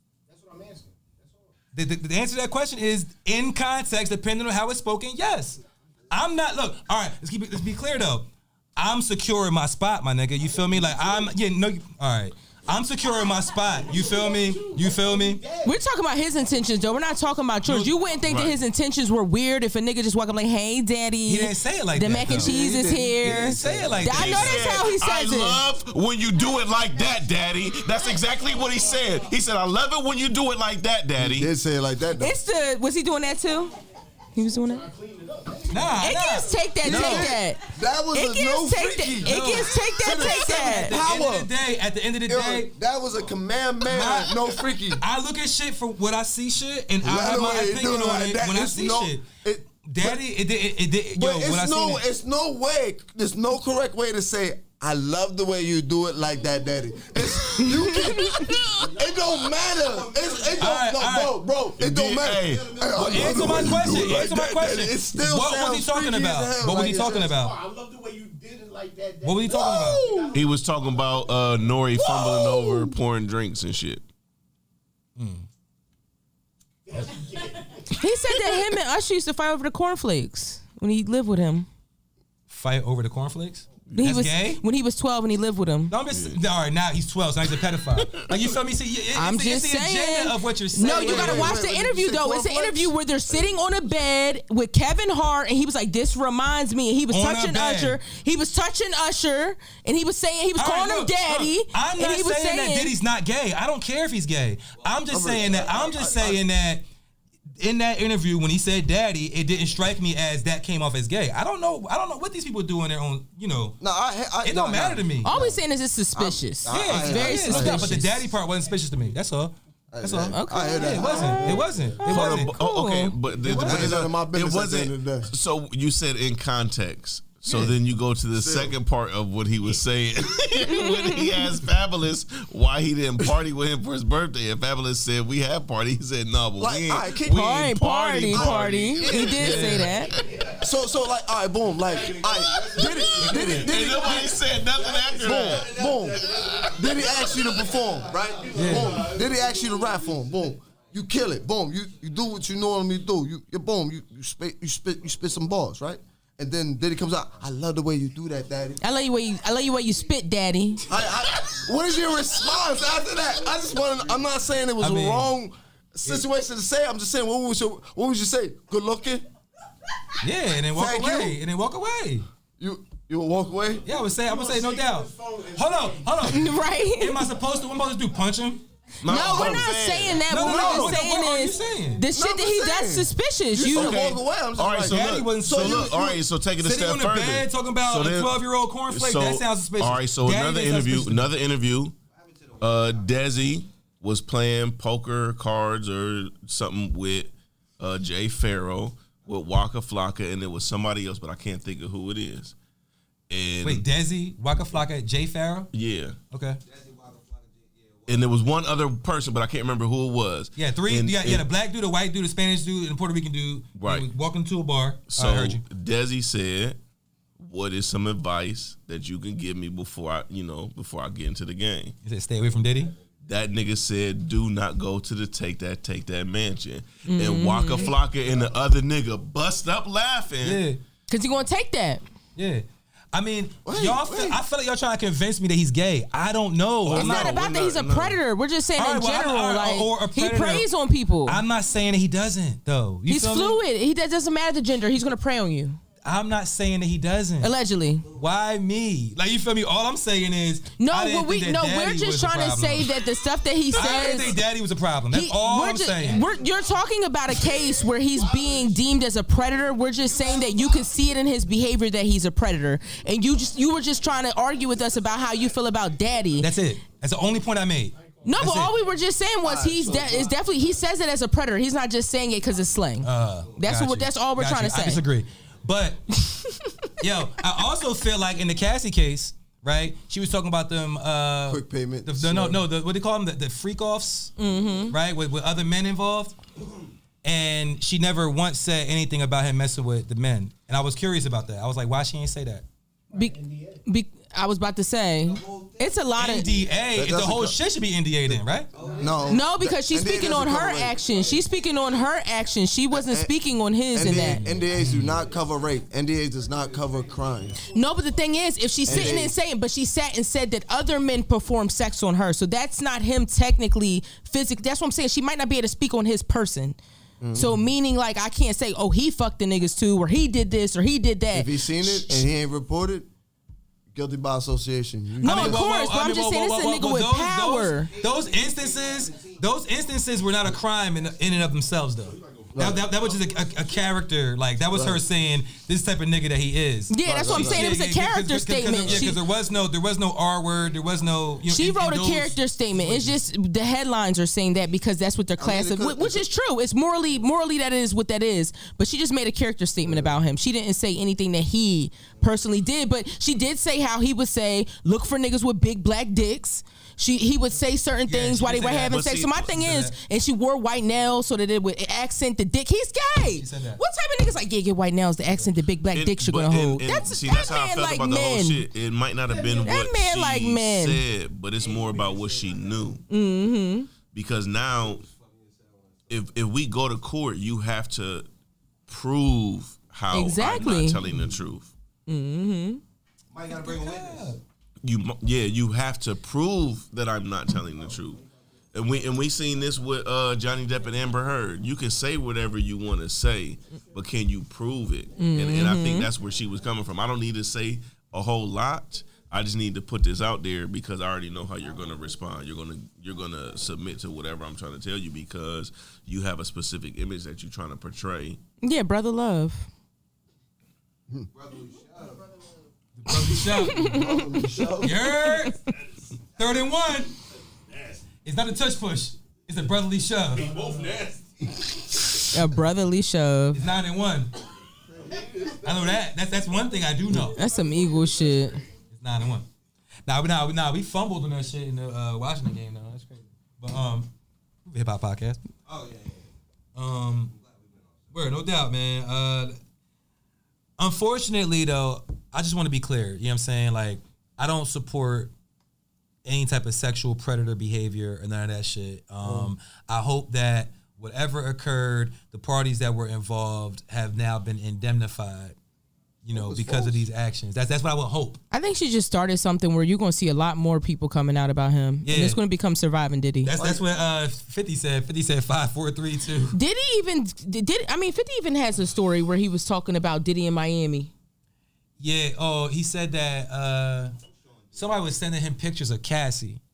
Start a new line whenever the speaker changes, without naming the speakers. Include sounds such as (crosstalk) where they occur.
That's what I'm asking. That's all.
The, the, the answer to that question is in context, depending on how it's spoken. Yes, I'm not. Look, all right. Let's keep it. Let's be clear though. I'm secure in my spot, my nigga. You feel me? Like I'm. Yeah. No. you- All right. I'm secure in my spot. You feel me? You feel me?
We're talking about his intentions, though. We're not talking about yours. You wouldn't think that
Right.
his intentions were weird if a nigga just walk up like, "Hey, daddy."
He didn't say it like
the
that,
mac and
though.
cheese
He
is
didn't- he
here.
didn't
Say it like
I
that.
know that's how he
I
says it.
love when you do it like that, daddy. That's exactly what he said. He said, I love it when you do it like that, daddy.
Did say it like that. Though.
It's the was he doing that too? He was doing that.
Nah.
It
nah.
gives take that,
No.
take that.
That was
It
a no
gives take that.
freaky.
It gives take that, take
At the
that.
end
Power.
of the day, at the end of the day,
Yo, that was a command man,
My-
no freaky.
I look at shit for what I see shit, and I
Right
have my
away, you
opinion
do it
on
like
it
that.
when I
It's
see
no-
shit.
it-
Daddy, it did. It, it, did-
But
yo, when I
it's
seen
no,
it.
it's no way. There's no correct way to say I love the way you do it like that, Daddy. It's, you can, it don't matter. It's, it don't,
All right,
no,
all
bro, bro, it don't
Yeah,
matter.
hey.
I love the
answer
way
my
you do
question.
it like
Answer my
that,
question.
Daddy. It still
What was
sounds
he talking
freaky as
about?
hell,
What was
like
he
it's
talking
just-
about?
I love the way you did it like that.
What was he talking about?
Woo!
He was talking about uh, Nori fumbling over pouring drinks and shit.
He said that him and Usher used to fight over the cornflakes when he lived with him.
Fight over the cornflakes?
he
That's
was
gay?
when he was twelve and he lived with him.
Don't be, all right, now he's 12, so now he's a pedophile. like, you feel me? See, it- it's,
I'm
the-
just
it's the
saying.
agenda of what you're saying.
No, you
wait,
gotta
wait,
watch
wait,
the
wait,
interview
you said
though. It's an
cornflakes?
interview where they're sitting on a bed with Kevin Hart, and he was like, "This reminds me." And he was
On a
touching
bed.
Usher. He was touching Usher, and he was saying he was
All right,
calling him
look,
daddy.
look, I'm
and
not
he was
saying, that Diddy's not gay. I don't care if he's gay. I'm just
I'm re-
saying that. I'm just saying that. In that interview, when he said "daddy," it didn't strike me as that came off as gay. I don't know. I don't know what these people do in their own. You know,
No, I, I,
it
no,
don't
no.
matter to me.
All we're saying is it's suspicious.
I-
yeah,
I-
it's
I-
very
I-
suspicious. but the
suspicious.
daddy part wasn't suspicious to me. That's all. That's all.
Okay.
I hear
Yeah,
that.
it wasn't. It wasn't. It wasn't.
But- oh, okay, but the,
It
but
wasn't.
it-
None of my business
it
at the end of the day.
wasn't. So you said in context. So
Yeah.
then you go to the
Still.
second part of what he was saying (laughs) when he asked Fabulous why he didn't party with him for his birthday, and Fabulous said we had party. He said no, but
Like,
we ain't,
alright, keep-
we
Party,
ain't
party, party.
party.
He did say that.
So, so like, all right, boom, like, all right, did it, did it, did
And
it,
nobody said nothing after
boom,
that.
boom. Then he asked you to perform, right? Boom. Then he asked you to rap for him, boom. You kill it, boom. You you do what you normally do. You you boom. You you spit you spit you spit some bars, right? And then then he comes out. I love the way you do that, daddy.
I love you way. You, I love you way you spit,
(laughs)
daddy. (laughs)
I, I, what is your response after that? I just want. to I'm not saying it was
I mean,
a wrong situation to say. I'm just saying what was your what would you say? Good looking.
Yeah, and then walk
Thank
away.
you.
And then walk away.
You you would walk away.
Yeah, I would say. I would say no doubt. Hold on. Hold
(laughs)
on.
Right?
Am I supposed to? What am I supposed to do? Punch him?
No,
that's what
we're
I'm
not
saying.
saying that.
No,
what
no,
we're
no,
saying
what are you
is
saying?
the shit
I'm
that he
just
that's
saying.
suspicious.
You
You,
said walk away. I'm just
All right,
like,
so
Daddy
look,
wasn't
so
saying-
look, all right, so take it a
Sitting
step
on the
further.
bed talking about a 12-year-old cornflake, that sounds suspicious.
All right, so
Daddy
another
is
interview,
suspicious.
another interview. Uh, Desi was playing poker cards or something with uh, Jay Farrell with Waka Flocka, and it was somebody else, but I can't think of who it is. And
Wait, Desi, Waka Flocka, Jay Farrell.
yeah,
Okay.
and there was one other person, but I can't remember who it was.
Yeah, three.
And-
yeah, yeah, the
and-
black dude, the white dude, the Spanish dude, and the Puerto Rican dude.
Right.
They was Walking to a bar.
So
I heard you.
Desi said, "What is some advice that you can give me before I, you know, before I get into the game?"
He said, "Stay away from Diddy."
That nigga said, "Do not go to the take that take that mansion."
Mm-hmm.
And Waka Flocka and the other nigga bust up laughing.
Yeah,
because you gonna take that.
yeah. I mean,
Wait,
y'all. Feel,
wait.
I feel like y'all trying to convince me that he's gay. I don't know.
Well,
I'm
It's
no,
not.
not
we're
about that. He's a
not- no.
predator. We're just saying
All
in
right, well, I'm-
general,
all right,
like
or a
he
predator.
preys on people.
I'm not saying that he doesn't though. You
he's
feel me?
fluid. He that doesn't matter the gender. He's gonna prey on you
I'm not saying that he doesn't.
allegedly.
Why me? Like you feel me? All I'm saying is
No,
I didn't
what we
think that
no,
daddy
we're
was
just
a
trying to
problem.
say that the stuff that he
I didn't
says.
think daddy was a problem. That's
he-
all
we're
I'm
just,
saying.
We're, you're talking about a case where he's being deemed as a predator. We're just saying that you can see it in his behavior that he's a predator, and you just you were just trying to argue with us about how you feel about daddy.
That's it. That's the only point I made.
no,
that's
but all
it.
we were just saying was he's de- is definitely he says it as a predator. He's not just saying it because it's slang.
Uh,
That's
got
what-
you.
that's all we're
Got
trying
you.
to say.
I disagree,
(laughs)
but yo, I also feel like in the Cassie case, right? She was talking about them uh,
Quick payment,
The, the- no,
slow.
no, the, what they call them, the, the freak offs,
Mm-hmm.
right? With, with other men involved, and she never once said anything about him messing with the men. And I was curious about that. I was like, why she ain't say that?
Be, be, I was about to say it's a lot of
NDA. The
doesn't
whole
co-
shit should be NDA then, right?
No,
no because she's
And then
speaking
there's
on
a
her
correlation.
actions. She's speaking on her actions. She wasn't speaking on his in that.
NDA, NDAs do not cover rape. NDAs does not cover crime.
No, but the thing is, if she's sitting
they-
and saying, but she sat and said that other men perform sex on her, so that's not him technically physically. That's what I'm saying. She might not be able to speak on his person.
Mm-hmm.
So meaning like I can't say, oh, he fucked the niggas too, or he did this, or he did that.
If he seen it and he ain't reported, guilty by association. You-
No, of course, but I'm just saying this is a nigga with power.
Those, those instances, those instances were not a crime in, in and of themselves, though. That, that, that was just a, a, a character. Like that was her saying this type of nigga that he is.
Yeah, that's what I'm saying. It was a character statement.
yeah,
She-
because there was no there was no R word. There was no. You know,
She
in- in
wrote a
those- (laughs)
character statement. It's just the headlines are saying that because that's what they're classified,
could-
which is true. It's morally, morally that is what that is. But she just made a character statement about him. She didn't say anything that he personally did, but she did say how he would say, "Look for niggas with big black dicks." She he would say certain
Yeah,
things
she
while they
did
were
say that,
having
but
sex.
see-
so my thing
said
is,
that.
and she wore white nails so that it would accent the dick. He's gay.
She said that.
What type of niggas like yeah, get white nails to accent the big black
It-
dicks you're
but
gonna
it-
hold?
and
that's
see,
that
that's how I
man
felt
like
about the whole
men.
shit. It might not have been
That
what
man
she
like men.
said, but it's more about what she knew. Mm-hmm. Because now, if if we go to court, you have to prove how I'm
Exactly.
not telling the truth.
Might gotta bring a witness.
You mu- yeah, you have to prove that I'm not telling the truth. And we and we seen this with uh, Johnny Depp and Amber Heard. You can say whatever you want to say, but can you prove it? And, and I think that's where she was coming from. I don't need to say a whole lot. I just need to put this out there because I already know how you're going to respond. You're going to you're going to submit to whatever I'm trying to tell you because you have a specific image that you're trying to portray.
Yeah, brother love.
Yeah. Third and one. It's not a touch push. It's a brotherly shove.
Both nasty.
A brotherly shove.
It's nine and one. I know that. That's that's one thing I do know.
That's some eagle shit.
It's nine and one. Now, now, now we fumbled on that shit in the uh, Washington game though. That's crazy. But um, hip hop podcast.
Oh yeah, yeah.
Um, word, no doubt, man. Uh, unfortunately, though, I just want to be clear. You know what I'm saying? Like, I don't support any type of sexual predator behavior or none of that shit. Um, I hope that whatever occurred, the parties that were involved have now been indemnified. You know, because of these actions. That's that's what I would hope.
I think she just started something where you're gonna see a lot more people coming out about him. And
Yeah.
it's gonna become surviving Diddy.
That's that's what uh, Fifty said. Fifty said five, four, three, two.
Diddy even did I mean 50 even has a story where he was talking about Diddy in Miami.
Yeah. Oh, he said that uh, somebody was sending him pictures of Cassie.